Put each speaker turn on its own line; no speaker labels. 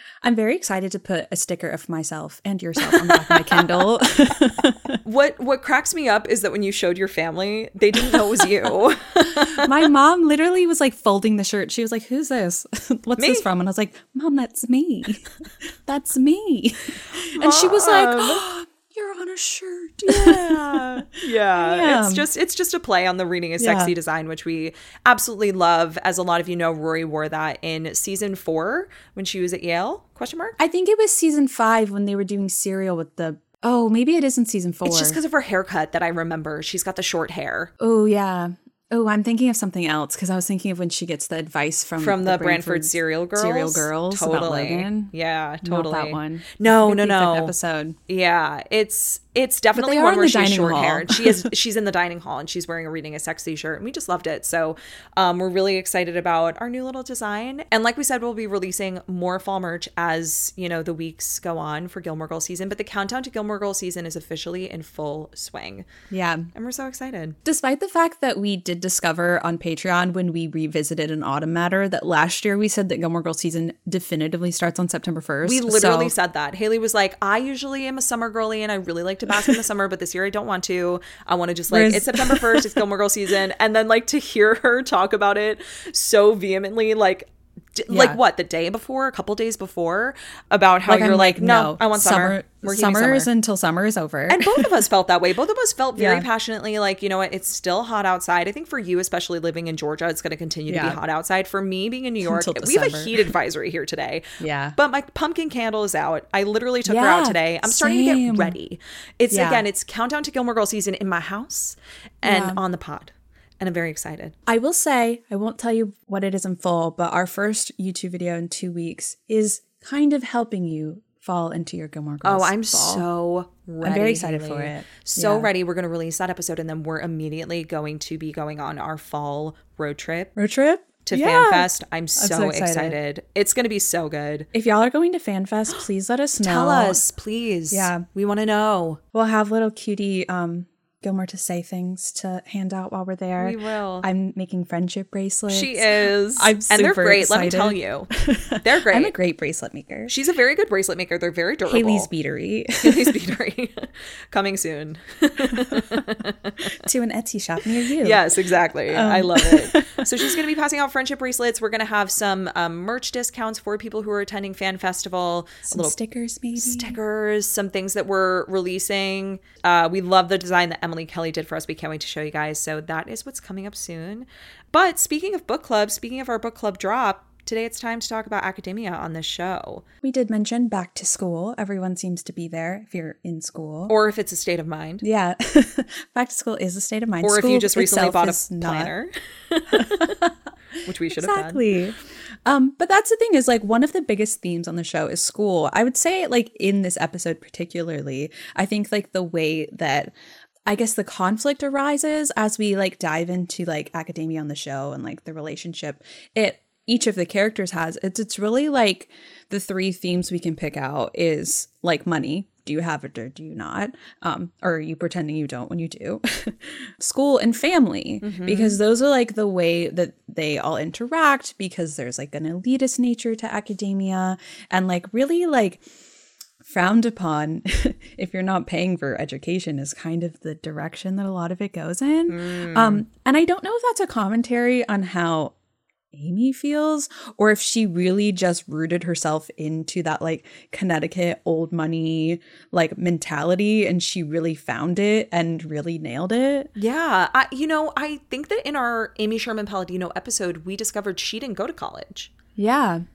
I'm very excited to put a sticker of myself and yourself on the back of my Kindle.
What what cracks me up is that when you showed your family, they didn't know it was you.
my mom literally was like folding the shirt. She was like, Who's this? What's
Me.
this from? And I was like, Mom, that's me. that's me. And she was like, oh, You're on a shirt.
yeah.
Yeah.
It's just it's just a play on the reading is
Yeah.
sexy design, which we absolutely love. As a lot of you know, Rory wore that in season four when she was at Yale. Question mark?
I think it was season five when they were doing cereal with the. Oh, maybe it is in season four.
It's just because of her haircut that I remember. She's got the short hair.
Oh yeah. Oh, I'm thinking of something else because I was thinking of when she gets the advice from
From the, Branford, cereal girls.
Cereal Girls about
Totally.
Logan.
Yeah,
Not
totally.
that one.
No, no, no.
Episode.
Yeah, it's it's definitely one where
the
she has
dining
short
hall.
hair. And she is she's in the dining hall and she's wearing a reading a sexy shirt and we just loved it. So um, we're really excited about our new little design. And like we said, we'll be releasing more fall merch as you know the weeks go on for Gilmore Girls season. But the countdown to Gilmore Girls season is officially in full swing,
Yeah.
and we're so excited.
Despite the fact that we did discover on Patreon when we revisited an autumn matter that last year we said that Gilmore Girls season definitively starts on September 1st.
We literally
So-
said that. Haley was like, I usually am a summer girly and I really like to bask in the summer, but this year I don't want to. I want to just like,
Whereas-
it's September 1st, it's Gilmore Girl season. And then like to hear her talk about it so vehemently, like, d- like what, the day before, a couple days before, about how
like,
you're
I'm
like, no, I want summer.
Summer is
summer.
until summer is over.
And both of us felt that way. Both of us felt very
Yeah.
passionately like, you know what, it's still hot outside. I think for you, especially living in Georgia, it's going to continue to be hot outside. For me, being in New York, we have a heat advisory here today.
Yeah.
But my pumpkin candle is out. I literally took her out today. I'm starting to get ready. It's
Yeah.
again, it's countdown to Gilmore Girl season in my house and
Yeah.
on the pod. And I'm very excited.
I will say, I won't tell you what it is in full, but our first YouTube video in two weeks is kind of helping you fall into your Gilmore Girls.
Oh, I'm
fall.
so ready.
I'm very excited for it.
So
Yeah.
ready. We're going to release that episode and then we're immediately going to be going on our fall road trip
road trip
to
Yeah.
FanFest. I'm so,
so
excited.
excited.
It's going to be so good.
If y'all are going to FanFest, please let us know.
Tell us, please.
Yeah.
We want to know.
We'll have little cutie um Gilmore to say things to hand out while we're there.
We will.
I'm making friendship bracelets.
She is.
I'm super excited.
and they're
super
great. Let me tell you. They're great.
I'm a great bracelet maker.
She's a very good bracelet maker. They're very durable.
Haley's Beatery
Haley's Beatery. Coming soon.
to an Etsy shop near you.
Yes, exactly.
Um.
I love it. So she's going to be passing out friendship bracelets. We're going to have some um, merch discounts for people who are attending Fan Festival.
Some
little
stickers maybe.
stickers, some things that we're releasing. Uh, we love the design that Emily Kelly did for us. We can't wait to show you guys. So that is what's coming up soon. But speaking of book club, speaking of our book club drop, today it's time to talk about academia on this show,
we did mention back to school. Everyone seems to be there if you're in school.
or if it's a state of mind,
yeah. back to school is a state of mind.
or if you just recently bought a planner, which we should have done.
Exactly. Um, but that's the thing is like one of the biggest themes on the show is school. I would say like in this episode particularly, I think like the way that I guess the conflict arises as we like dive into like academia on the show and like the relationship it each of the characters has. It's it's really like the three themes we can pick out is like money. Do you have it or do you not? Um or are you pretending you don't when you do? School and family. Because those are like the way that they all interact because there's like an elitist nature to academia and like really like frowned upon if you're not paying for education is kind of the direction that a lot of it goes in. Um, and I don't know if that's a commentary on how Amy feels or if she really just rooted herself into that like Connecticut old money like mentality and she really found it and really nailed it.
Yeah, I, you know, I think that in our Amy Sherman Palladino episode, we discovered she didn't go to college.
Yeah.